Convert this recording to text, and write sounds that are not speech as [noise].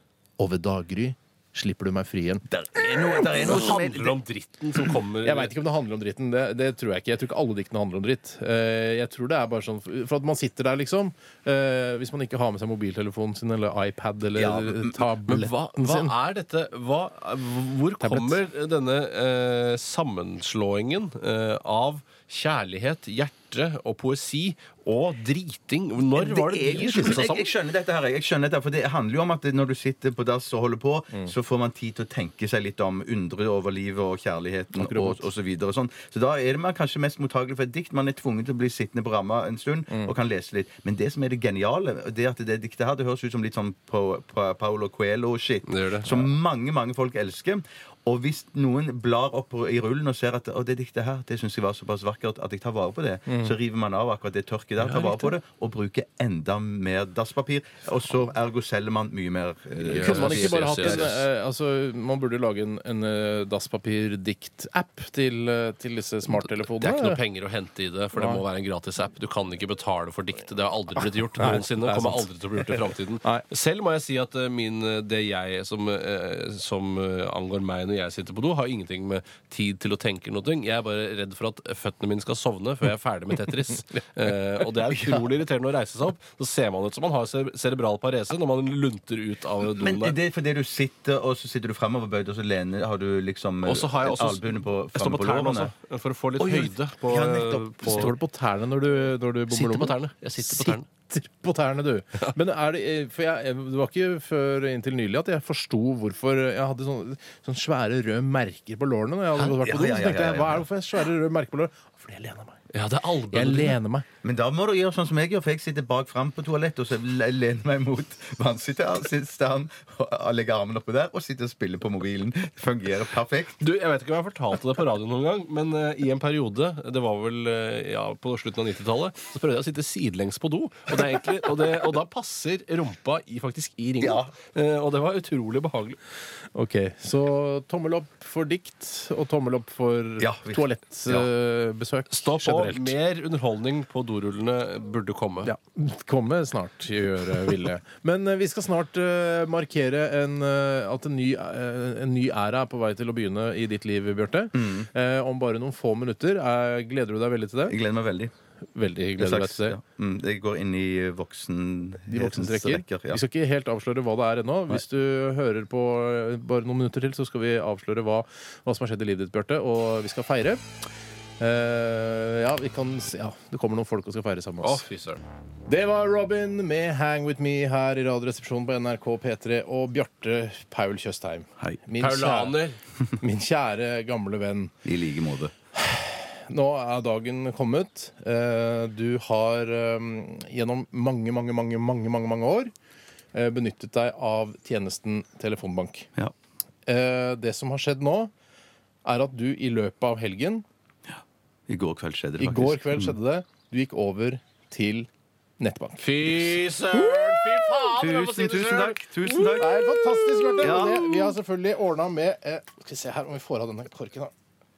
Og ved daggry slipper du meg fri igjen. Der er noe, der er noe som er handler om dritten som kommer Jeg veit ikke om det handler om dritten. Det, det tror jeg ikke. Jeg tror ikke alle diktene handler om dritt. Eh, Jeg tror det er bare sånn For at man sitter der, liksom. eh, Hvis man ikke har med seg mobiltelefonen sin eller iPad eller Ja, men- Eh, Men hva, tabletten hva sin. er dette hva, Hvor kommer denne eh, sammenslåingen eh, av kjærlighet, hjerte og poesi og driting? Når var det de jeg, slo seg jeg, jeg sammen? skjønner dette her, jeg jeg skjønner dette, her, for det handler jo om at når du sitter på dass og holder på, Mm. så får man tid til å tenke seg litt om, undre over livet og kjærligheten og, og så videre og sånn. Så da er det man kanskje mest mottagelig for et dikt. Man er tvunget til å bli sittende på ramma en stund Mm. og kan lese litt. Men det som er det geniale, det er at det diktet her, det høres ut som litt sånn Pa- Pa- Paolo Coelho-shit, Det gjør det. som mange, mange folk elsker. Og hvis noen blar opp i rullen og ser at å, det diktet her det synes jeg var såpass vakkert at jeg tar vare på det, Mm. så river man av akkurat det tørket der, tar vare på det, og bruker enda mer dasspapir. Og så ergo selger man mye mer. eh, Ja, Kunne man ikke bare yes, hatt yes, en eh, Altså, man burde lage en, en eh, dasspapirdikt-app til, eh, til disse Det er ikke noe smarttelefonene. penger å hente i det, for det må være en gratis app. Du kan ikke betale for dikt. Det har aldri blitt gjort Nei, noensinne. det er Kommer sant. aldri til å bli gjort i framtiden. Nei. Selv må jeg si at eh, min, eh, det jeg som, eh, som eh, angår meg når jeg sitter på do, har ingenting med tid til å tenke eller noe. Jeg er bare redd for at føttene mine skal sovne før jeg er ferdig med [laughs] Tetris. Eh, og det er utrolig irriterende å reise seg opp. Så ser man ut som man har cere- cerebral parese når man lunter ut av doen Men er der. det fordi du sitter, og så sitter du framoverbøyd, og så lener har du liksom eh, Og så har jeg også albuene på Jeg står på fremme på tærne lårene? også, for å få litt Oi, høyde på, ja, nettopp. på Står du på tærne når du, når du bommer Sitter på lommen? tærne. Jeg sitter på tærne. Sitter på tærne, du. Men er det, eh, for jeg, det var ikke før inntil nylig at jeg forsto hvorfor jeg hadde sånne, sånne svære røde merker på lårene. Når jeg hadde vært på do, Ja, ja, så ja, tenkte ja, jeg, ja. Hva er det hvorfor jeg har svære røde merker på lårene? Fordi jeg lener meg. Ja, det er albuene. Jeg lener meg. Men da må du gjøre sånn som jeg gjør, for jeg sitter bak fram på toalettet og så le- lener meg mot vannsitteren, legger armen oppå der og sitter og spiller på mobilen. Fungerer perfekt. Du, Jeg vet ikke om jeg fortalte det på radioen noen gang, men eh, i en periode, det var vel eh, ja, på slutten av 90-tallet, så prøvde jeg å sitte sidelengs på do. Og, det er egentlig, og, det, og da passer rumpa i, faktisk i ringen. Ja. Eh, og det var utrolig behagelig. Ok, Så tommel opp for dikt, og tommel opp for Ja, vi- toalettbesøk Stå på. generelt. Mer underholdning på dorullene burde komme. Ja. Komme snart, gjøre ville. Men eh, vi skal snart eh, markere en, eh, at en ny, eh, en ny æra er på vei til å begynne i ditt liv, Bjarte. Eh, om bare noen få minutter. Eh, gleder du deg veldig til det? Mm. Jeg gleder meg veldig. Veldig gleder du deg Slags, til det. ja. mm, jeg går inn i voksenhetens De voksne trekker. Ja. Vi skal ikke helt avsløre hva det er ennå. Hvis du hører på eh, bare noen minutter til, så skal vi avsløre hva, hva som har skjedd i livet ditt, Bjarte. Og vi skal feire. Eh, ja, vi kan, s- ja, det kommer noen folk og skal feire sammen med Å, oss. fy søren. Det var Robin med Hang With Me her i Radioresepsjonen på NRK P3 og Bjarte Paul Tjøstheim. Hei. Min kjære, Paulaner. [laughs] min kjære gamle venn. I like måte. Nå er dagen kommet. Eh, Du har eh, gjennom mange, mange, mange, mange, mange, mange år eh, benyttet deg av tjenesten Telefonbank. Ja. Eh, Det som har skjedd nå, er at du i løpet av helgen, I går kveld skjedde det i faktisk. Mm. går kveld skjedde det, du gikk over til nettbank. Fy søren! Fy faen! jeg må si det Tusen, Mm. tusen selv. takk. Tusen Det takk. er fantastisk, Bjarte. Ja. Og det- Vi har selvfølgelig ordna med eh, Skal vi se her om vi får av denne korken. da.